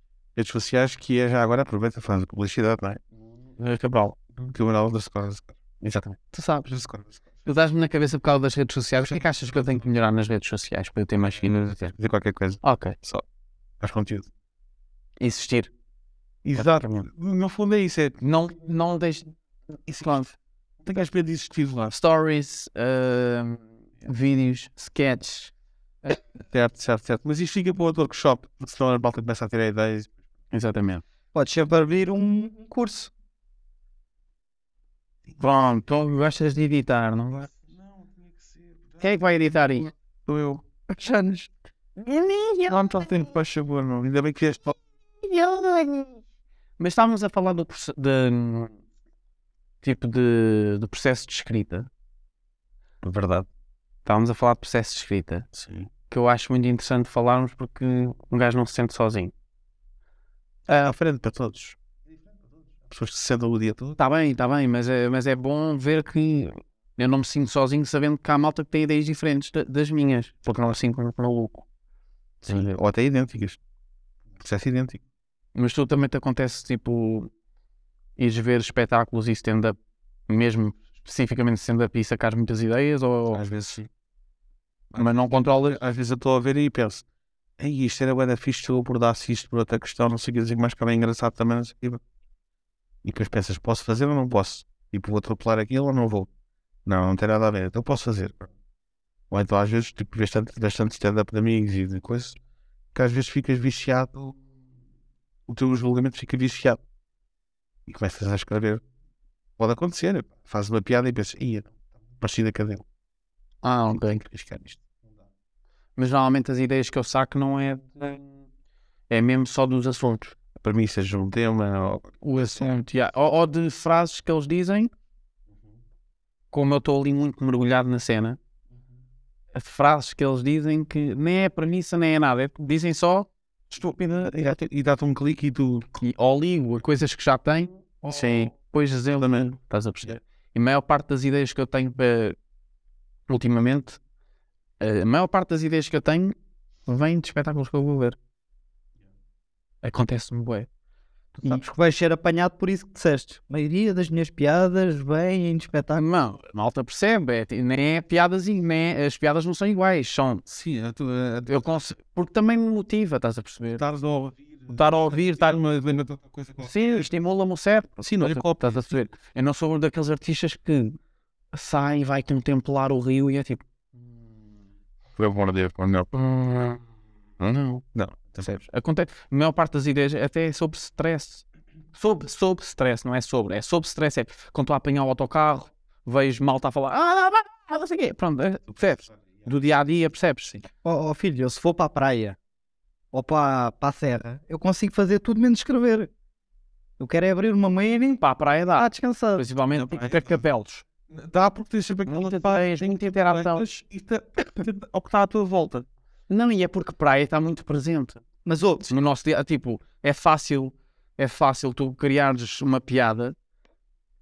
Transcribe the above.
Redes sociais que é já agora, aproveita e faz a publicidade, não é? Cabral. Cabral underscore underscore. Exatamente. Tu sabes. underscore, underscore. Tu dás-me na cabeça por causa das redes sociais. O que é que achas que eu tenho que melhorar nas redes sociais para eu ter mais seguidores? Dizer qualquer coisa, Ok. faz conteúdo. Insistir. Exato. No fundo é isso, é. Não, não deixe. Claro. Não tenhas medo de existir lá. stories, ahm, vídeos, sketches. Certo, certo, certo. Mas isto fica para outro workshop, porque senão a malta começa a tirar ideias. Exatamente. Podes sempre abrir um curso. Bom, tu gostas de editar, não gostas? Não, tinha que ser. Quem é que vai editar aí? Sou eu. Não me está tempo, faz favor, meu. Ainda bem que vieste para. Mas estávamos a falar do proce- de, tipo de, do processo de escrita. Verdade. Estávamos a falar de processo de escrita, Sim. que eu acho muito interessante falarmos porque um gajo não se sente sozinho. Ah, À frente para todos. Pessoas que se sentam o dia todo. Está Tá bem, está bem, mas é, mas é bom ver que eu não me sinto sozinho sabendo que há malta que tem ideias diferentes da- das minhas, porque não me sinto maluco. Ou até idênticas. Processo idêntico. Mas tu também te acontece, tipo, ires ver espetáculos e stand-up, mesmo especificamente stand-up, e sacares muitas ideias, ou... Às vezes sim. mas não controlas? Às vezes eu estou a ver e penso. Ei, isto era bué da fixe se eu abordasse isto por outra questão, não sei o que dizer, mas que era engraçado também, não sei o quê. E depois pensas, posso fazer ou não posso? Tipo, vou atropelar aquilo ou não vou? Não, não tem nada a ver, então posso fazer. Ou então às vezes, tipo, vês tanto, vês tanto stand-up de amigos e de coisas, que às vezes ficas viciado, o teu julgamento fica viciado. E começas a escrever. Pode acontecer, pá. fazes uma piada e pensas, ia, parecida com a dele. Ah, Não tem ok. que arriscar isto. Mas normalmente as ideias que eu saco não é... É mesmo só dos assuntos. Para mim, seja um tema ou O assunto, yeah. ou, ou de frases que eles dizem, como eu estou ali muito mergulhado na cena, frases que eles dizem que nem é premissa, nem é nada. é- Dizem só, estúpida e dá-te- e dá-te um clique e tu e, ou ligo a coisas que já tenho, Sim. depois dizem também Estás a perceber? E a maior parte das ideias que eu tenho para ultimamente, eh, a maior parte das ideias que eu tenho vem de espetáculos que eu vou ver. Acontece-me bué. E Sabes que vais ser apanhado por isso que disseste. A maioria das minhas piadas vem em espetáculo. Ah, Não, a malta percebe, é, ti- nem é piadas e nem é- as piadas não são iguais, são. sim, a tu a Eu consigo, porque também me motiva, estás a perceber? estares a ouvir Estar a ouvir, estar uma outra coisa Sim, estimula-me o cérebro. Sim, não é estás, estás a perceber? Eu não sou um daqueles artistas que sai e vai contemplar o rio e é tipo. Foi bom Deus, não. "Hum, Não, não. tá Percebes? Acontece. A maior parte das ideias até é sobre stress. Sobre, sobre stress, não é sobre. É sobre stress. É quando estou a apanhar o autocarro, vejo malta a falar. Ah, não, não, não sei o quê. Pronto, é, percebes? Do dia a dia, percebes? Sim. Ó oh, filho, eu se for para a praia ou para, para a serra, eu consigo fazer tudo menos escrever. Eu quero é abrir uma mail e Pá, a praia ah, dá. descansado. Principalmente Não, pá, ter capelos. Dá porque tens sempre aquela Muita pá, tens muita interação. plantas e tá- ao que está à tua volta. Não, e é porque praia está muito presente. Mas oh, No nosso dia, tipo, é fácil, é fácil tu criares uma piada